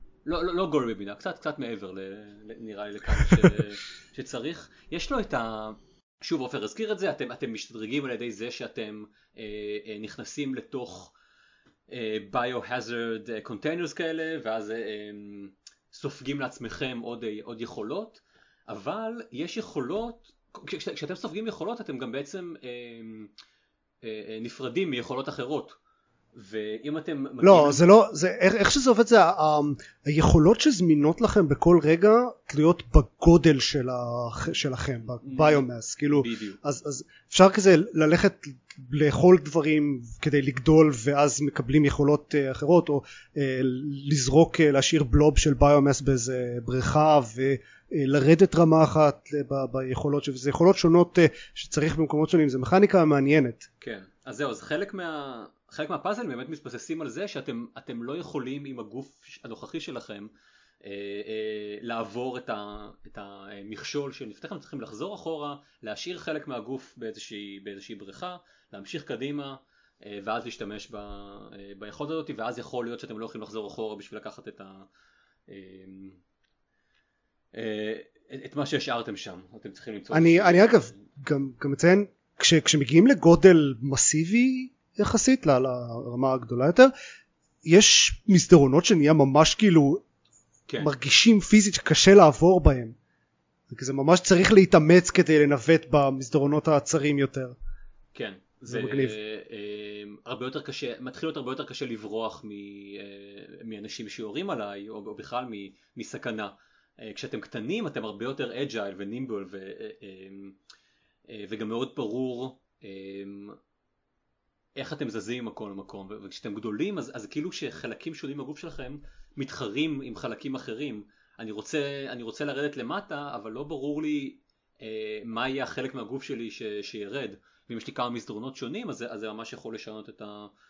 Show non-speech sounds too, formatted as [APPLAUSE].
לא, לא, לא גורי במידה, קצת מעבר נראה לי ש, [LAUGHS] שצריך. יש לו את ה... שוב עופר הזכיר את זה, אתם, אתם משתדרגים על ידי זה שאתם אה, אה, נכנסים לתוך ביו-hazard containers כאלה, ואז אה, אה, סופגים לעצמכם עוד, אה, עוד יכולות, אבל יש יכולות, כש- כשאתם סופגים יכולות אתם גם בעצם אה, אה, אה, נפרדים מיכולות אחרות. ואם אתם לא, זה לא, זה, איך, איך שזה עובד זה ה- ה- היכולות שזמינות לכם בכל רגע תלויות בגודל של ה, שלכם, בביומאס, כאילו, בדיוק. אז, אז אפשר כזה ללכת לאכול דברים כדי לגדול ואז מקבלים יכולות אה, אחרות או אה, לזרוק אה, להשאיר בלוב של ביומאס באיזה בריכה ולרדת רמה אחת אה, ב- ביכולות ש- וזה יכולות שונות אה, שצריך במקומות שונים זה מכניקה מעניינת כן, אז זהו, אז חלק, מה, חלק מהפאזל באמת מתבססים על זה שאתם אתם לא יכולים עם הגוף הנוכחי שלכם אה, אה, לעבור את, ה, את המכשול שלפניכם, צריכים לחזור אחורה, להשאיר חלק מהגוף באיזושהי, באיזושהי בריכה, להמשיך קדימה אה, ואז להשתמש ב, אה, ביכולת הזאת ואז יכול להיות שאתם לא יכולים לחזור אחורה בשביל לקחת את ה... אה, אה, את מה שהשארתם שם, אתם צריכים למצוא... אני, אני אגב גם, גם מציין כש, כשמגיעים לגודל מסיבי יחסית לרמה הגדולה יותר יש מסדרונות שנהיה ממש כאילו כן. מרגישים פיזית שקשה לעבור בהם זה ממש צריך להתאמץ כדי לנווט במסדרונות הצרים יותר כן, זה זה מגניב. אה, אה, הרבה יותר קשה, מתחיל להיות הרבה יותר קשה לברוח מ, אה, מאנשים שיורים עליי, או, או בכלל מ, מסכנה. אה, כשאתם קטנים אתם הרבה יותר אג'ייל ונימבל ו, אה, אה, אה, וגם מאוד ברור אה, איך אתם זזים ממקום למקום, וכשאתם גדולים אז, אז כאילו שחלקים שונים בגוף שלכם מתחרים עם חלקים אחרים. אני רוצה, אני רוצה לרדת למטה, אבל לא ברור לי אה, מה יהיה החלק מהגוף שלי ש, שירד. ואם יש לי כמה מסדרונות שונים אז אז זה ממש יכול לשנות את, ה,